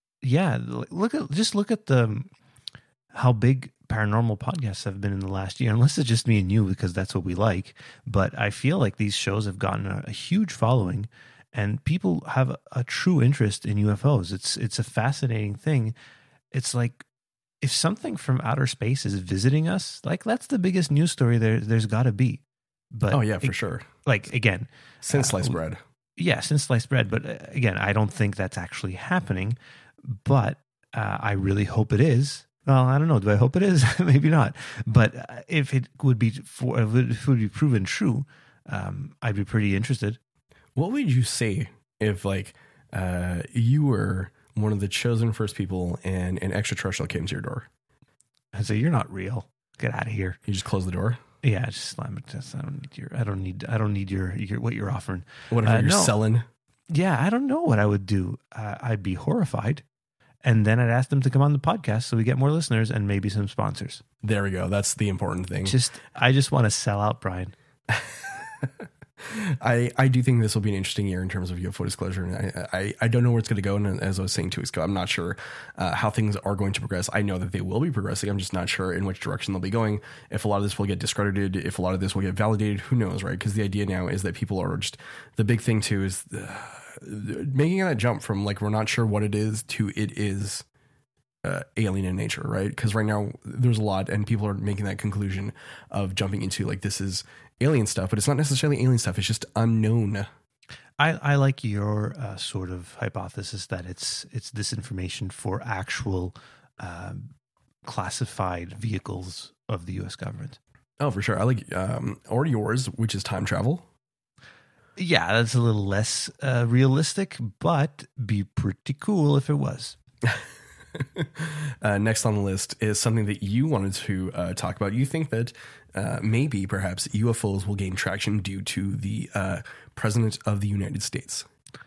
yeah, look at just look at the how big paranormal podcasts have been in the last year, unless it's just me and you because that's what we like. But I feel like these shows have gotten a, a huge following and people have a, a true interest in UFOs. It's it's a fascinating thing. It's like if something from outer space is visiting us, like that's the biggest news story there there's got to be. But oh yeah for it- sure Like again, since Uh, sliced bread yeah, since sliced bread. But uh, again, I don't think that's actually happening. But uh, I really hope it is. Well, I don't know. Do I hope it is? Maybe not. But uh, if it would be for if it would be proven true, um, I'd be pretty interested. What would you say if like uh, you were one of the chosen first people and an extraterrestrial came to your door? I'd say you're not real. Get out of here. You just close the door. Yeah, just slam it. Just, I don't need your. I don't need. I don't need your. your what you're offering. Whatever Uh, you're no. selling. Yeah, I don't know what I would do. Uh, I'd be horrified, and then I'd ask them to come on the podcast so we get more listeners and maybe some sponsors. There we go. That's the important thing. Just, I just want to sell out, Brian. I, I do think this will be an interesting year in terms of UFO disclosure, and I I, I don't know where it's going to go. And as I was saying two weeks ago, I'm not sure uh, how things are going to progress. I know that they will be progressing. I'm just not sure in which direction they'll be going. If a lot of this will get discredited, if a lot of this will get validated, who knows, right? Because the idea now is that people are just the big thing too is uh, making that jump from like we're not sure what it is to it is uh, alien in nature, right? Because right now there's a lot, and people are making that conclusion of jumping into like this is alien stuff, but it's not necessarily alien stuff. It's just unknown. I, I like your uh, sort of hypothesis that it's it's disinformation for actual um, classified vehicles of the U.S. government. Oh, for sure. I like um, or yours, which is time travel. Yeah, that's a little less uh, realistic, but be pretty cool if it was. uh, next on the list is something that you wanted to uh, talk about. You think that uh, maybe, perhaps, UFOs will gain traction due to the uh, president of the United States.